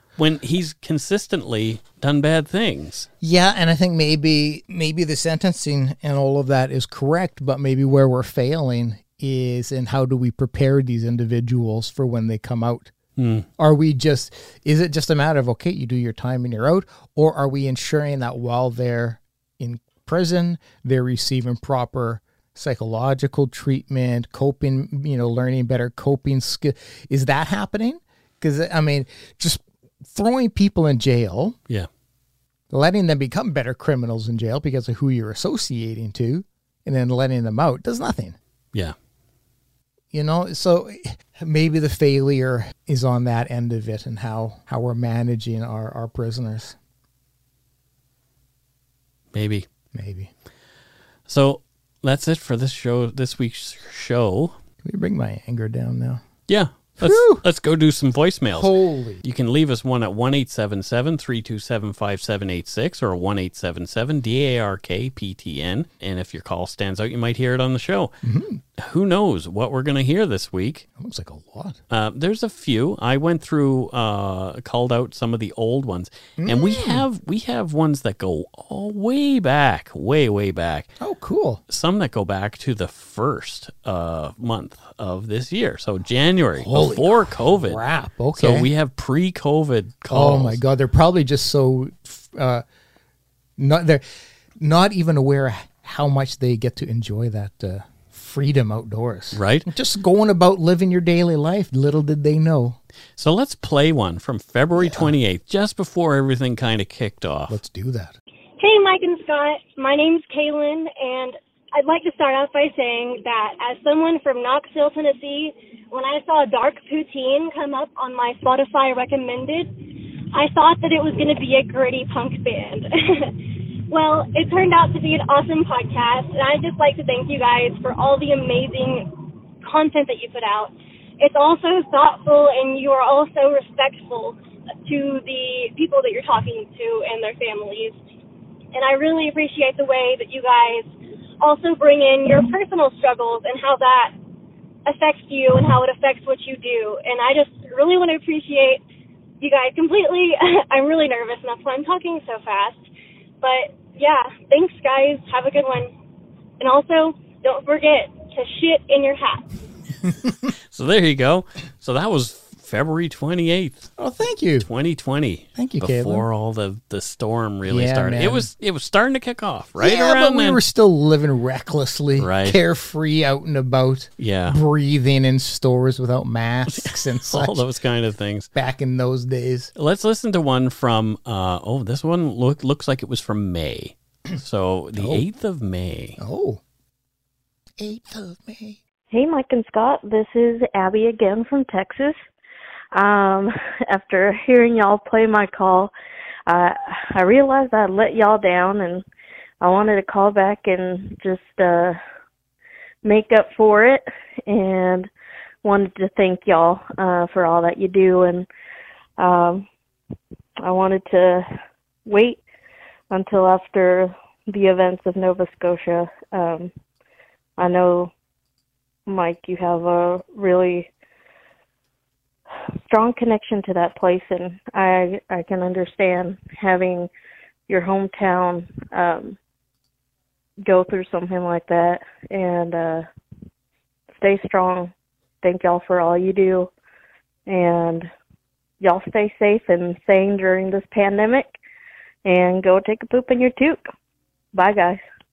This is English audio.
when he's consistently done bad things. Yeah, and I think maybe maybe the sentencing and all of that is correct, but maybe where we're failing is in how do we prepare these individuals for when they come out? Hmm. Are we just is it just a matter of okay, you do your time and you're out, or are we ensuring that while they're in prison, they're receiving proper psychological treatment, coping, you know, learning better coping skill? Is that happening? Because I mean, just throwing people in jail Yeah. letting them become better criminals in jail because of who you're associating to and then letting them out does nothing Yeah. You know so maybe the failure is on that end of it and how how we're managing our our prisoners Maybe. maybe So that's it for this show this week's show. can we bring my anger down now Yeah. Let's Whew. let's go do some voicemails. holy You can leave us one at 1 327 5786 or 1 DARK PTN. And if your call stands out, you might hear it on the show. Mm-hmm. Who knows what we're going to hear this week? that looks like a lot Uh, there's a few. I went through, uh, called out some of the old ones, and we have we have ones that go all way back, way way back. oh cool Some that go back to the first uh, month of this year, so January Holy before COVID. crap okay So we have pre-COVID calls. oh my god they're probably just so uh not they're not even aware how much they get to enjoy that uh freedom outdoors Right. just going about living your daily life little did they know So let's play one from February 28th, just before everything kind of kicked off. let's do that Hey, Mike and Scott. My name's Kaylin, and I'd like to start off by saying that as someone from Knoxville, Tennessee, when I saw Dark Poutine come up on my Spotify recommended, I thought that it was going to be a gritty punk band. well, it turned out to be an awesome podcast, and I'd just like to thank you guys for all the amazing content that you put out. It's also thoughtful, and you are also respectful to the people that you're talking to and their families and I really appreciate the way that you guys also bring in your personal struggles and how that affects you and how it affects what you do. And I just really want to appreciate you guys completely. I'm really nervous, and that's why I'm talking so fast. But yeah, thanks, guys. Have a good one. And also, don't forget to shit in your hat. So there you go. So that was February 28th, oh thank you 2020. Thank you, Before all the, the storm really Yeah, started. It was it was starting to kick off, right yeah, around but we then. were still living recklessly, Right. carefree, out and about, yeah. breathing in stores without masks and such. All those kind of things. back in those days. Let's listen to one from uh oh, this one look looks like it was from May. So the Oh. 8th of May. Oh, 8th of May. Hey, Mike and Scott. This is Abby again from Texas. Um, after hearing y'all play my call, uh, I realized I let y'all down, and I wanted to call back and just uh, make up for it and wanted to thank y'all uh, for all that you do, and um, I wanted to wait until after the events of Nova Scotia. Um, I know, Mike, you have a really strong connection to that place, and I I can understand having your hometown um, go through something like that. And uh, stay strong. Thank y'all for all you do, and y'all stay safe and sane during this pandemic. And go take a poop in your toque. Bye, guys.